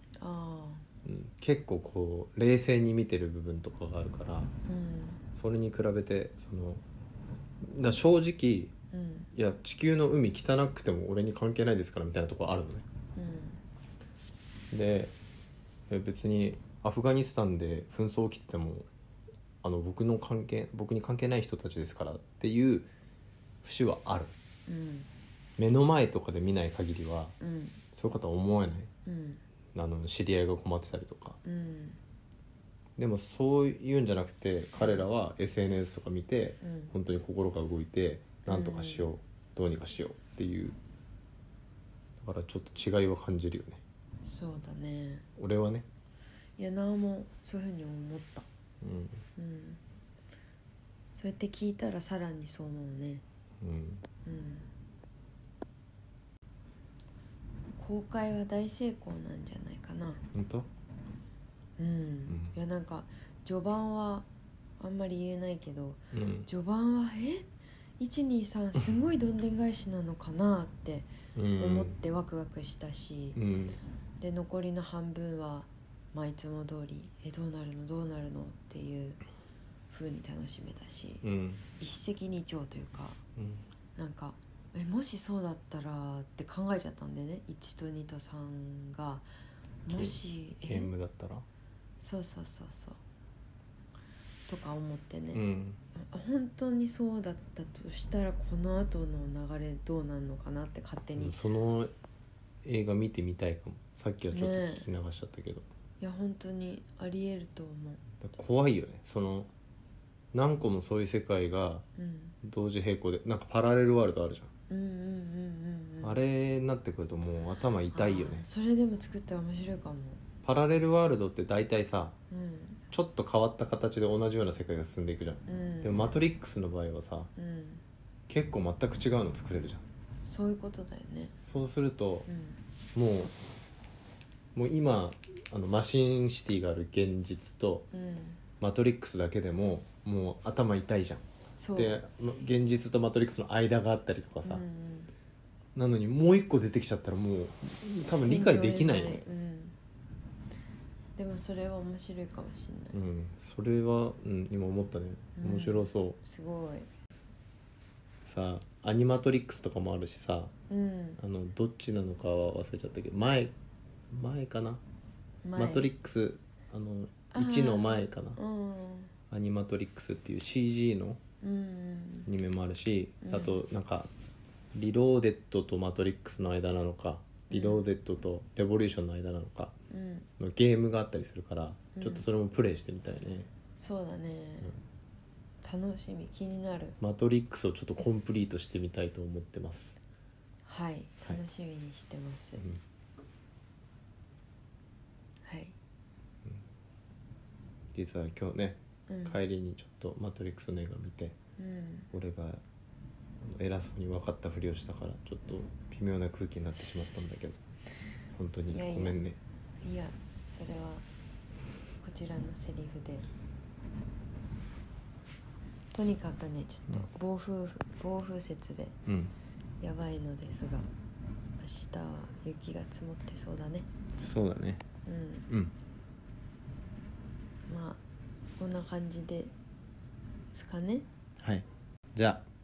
あうん、結構こう冷静に見てる部分とかがあるからあうそれに比べてそのだ正直んうんいや地球の海汚くても俺に関係ないですからみたいなところあるのねうんでえ別にアフガニスタンで紛争起きててもあの僕の関係僕に関係ない人たちですからっていう節はあるうん目の前とかで見ない限りはうんそういうことは思えないうんあの知り合いが困ってたりとかうんでもそういうんじゃなくて彼らは SNS とか見てうん本当に心が動いて何とかしよう、どうにかしようっていうだからちょっと違いは感じるよねそうだね俺はね、いやなおもそういうふうに思ったうんうんそうやって聞いたらさらにそう思うねうん、うん公開は大成功なんじゃないかな本当うん、んいやなんか序盤はあんまり言えないけどうん序盤はえ123すごいどんでん返しなのかなって思ってワクワクしたし、うんで残りの半分はまあいつも通りえどうなるのどうなるのっていう風に楽しめたし、うん一石二鳥というかうんなんかえもしそうだったらって考えちゃったんでね1と2と3がもしゲーえムだったらそうそうそうそうとか思ってね、うん本当にそうだったとしたらこの後の流れどうなるのかなって勝手に、いその映画見てみたいかもさっきはちょっと聞き流しちゃったけど、や本当にありえると思怖いよねその何個もそういう世界がう、うん、同時並行でなんかパラレルワールドあるじうんうんうんうんゃうんん、あれになってくるともう頭痛いよあねーそれでも作ったら面白いかもパラレルワールドって大体さうんちょっと変わった形で同じような世界が進んでいくじゃん、うんでも「マトリックス」の場合はさうん結構全く違うの作れるじゃんそういうことだよねそうするとうんもうもう今あのマシンシティがある現実とうんマトリックスだけでももう頭痛いじゃんそうでま現実とマトリックスの間があったりとかさ、うんうんなのにもう一個出てきちゃったらもう多分理解できないよねうん、でもそれは面白いかもしれない、うんそれは、うん、今思ったねうん面白そう、すごいさアニマトリックスとかもあるしさうんあのどっちなのかは忘れちゃったけど前前かなマトリックスあのあー1の前かなうんアニマトリックスっていう CG のうんアニメもあるし、うんあとなんか「リローデッド」と「マトリックス」の間なのか「リローデッド」と「レボリューション」の間なのかうんのゲームがあったりするから、うんちょっとそれもプレイしてみたいねそうだね、楽しみ気になる「マトリックス」をちょっとコンプリートしてみたいと思ってます、はいはい楽しみにしてますうんはい、実は今日ねうん帰りにちょっと「マトリックス」の映画見てうん、俺があの偉そうに分かったふりをしたからちょっと微妙な空気になってしまったんだけど本当にいやいやごめんねいやそれはこちらのセリフでとにかくねちょっと暴風暴風雪でうんやばいのですが明日は雪が積もってそうだねそうだねうんうんまあこんな感じでですかねはいじゃ